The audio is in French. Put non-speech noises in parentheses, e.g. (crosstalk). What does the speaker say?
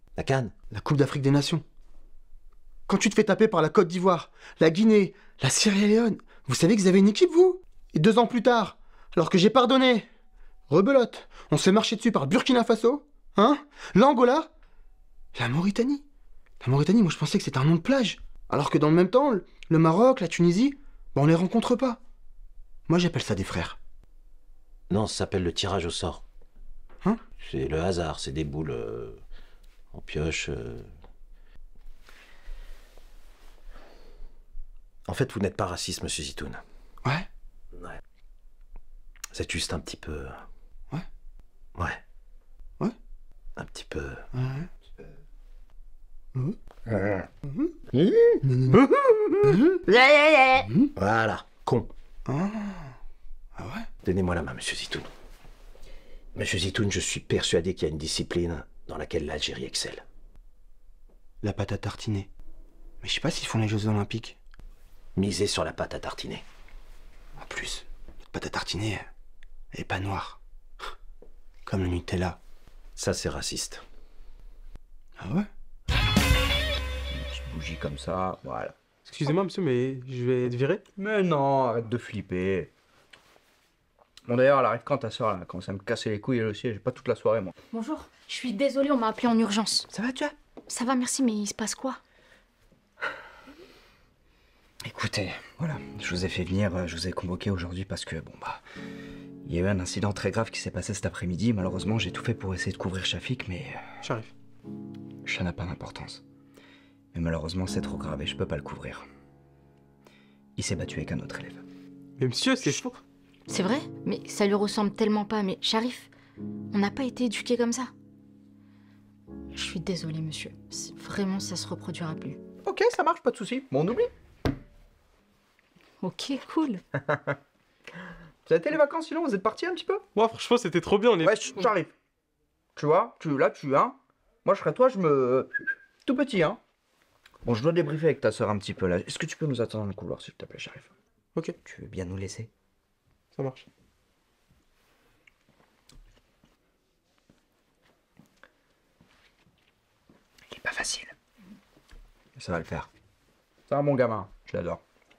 La canne la Coupe d'Afrique des Nations. Quand tu te fais taper par la Côte d'Ivoire, la Guinée, la Sierra Leone, vous savez que vous avez une équipe, vous? Et deux ans plus tard, alors que j'ai pardonné, rebelote, on se fait marcher dessus par Burkina Faso, hein? L'Angola La Mauritanie La Mauritanie, moi je pensais que c'était un nom de plage. Alors que dans le même temps, le- Maroc, la Tunisie, ben, on les rencontre pas. Moi j'appelle ça des frères. Non, ça s'appelle le tirage au sort. Hein? C'est le hasard, c'est des boules euh, en pioche. euh. En fait, vous n'êtes pas raciste, monsieur Zitoun. Ouais Ouais. Vous êtes juste un petit peu. Ouais. Ouais. Ouais. Un petit peu. Voilà, con. Ah, ah ouais? Donnez-moi la main, monsieur Zitoun. Monsieur Zitoun, je suis persuadé qu'il y a une discipline dans laquelle l'Algérie excelle. La pâte à tartiner. Mais je sais pas s'ils font les Jeux Olympiques. Misez sur la pâte à tartiner. En plus, la pâte à tartiner, elle est pas noire. Comme le Nutella. Ça, c'est raciste. Ah ouais? Bougie comme ça, voilà. Excusez-moi, monsieur, mais je vais être viré. Mais non, arrête de flipper. Bon d'ailleurs, elle arrive quand ta soeur là? Quand ça me casser les couilles elle aussi, j'ai pas toute la soirée moi. Bonjour, je suis désolée, on m'a appelé en urgence. Ça va, tu vois Ça va, merci, mais il se passe quoi? Écoutez, voilà, je vous ai fait venir, euh, je vous ai convoqué aujourd'hui parce que, bon bah, il y a eu un incident très grave qui s'est passé cet après-midi. Malheureusement, j'ai tout fait pour essayer de couvrir Shafik, mais euh, J'arrive. ça n'a pas d'importance. Mais malheureusement, c'est trop grave et je peux pas le couvrir. Il s'est battu avec un autre élève. Mais monsieur, c'est faux. C'est vrai Mais ça lui ressemble tellement pas. Mais Sharif, on n'a pas été éduqués comme ça. Je suis désolée, monsieur. Vraiment, ça se reproduira plus. Ok, ça marche, pas de souci. Bon, on oublie. Ok, cool. (laughs) Vous avez été les vacances sinon Vous êtes partis un petit peu? Moi, franchement, c'était trop bien. Ouais, j'arrive. Tu vois, tu, là, tu, hein. Moi, je serais toi, je me. Tout petit, hein. Bon, je dois débriefer avec ta soeur un petit peu là. Est-ce que tu peux nous attendre dans le couloir, s'il te plaît, j'arrive. Ok, Tu veux bien nous laisser ça marche. Il est pas facile. Ça va le faire. C'est un bon gamin, je l'adore.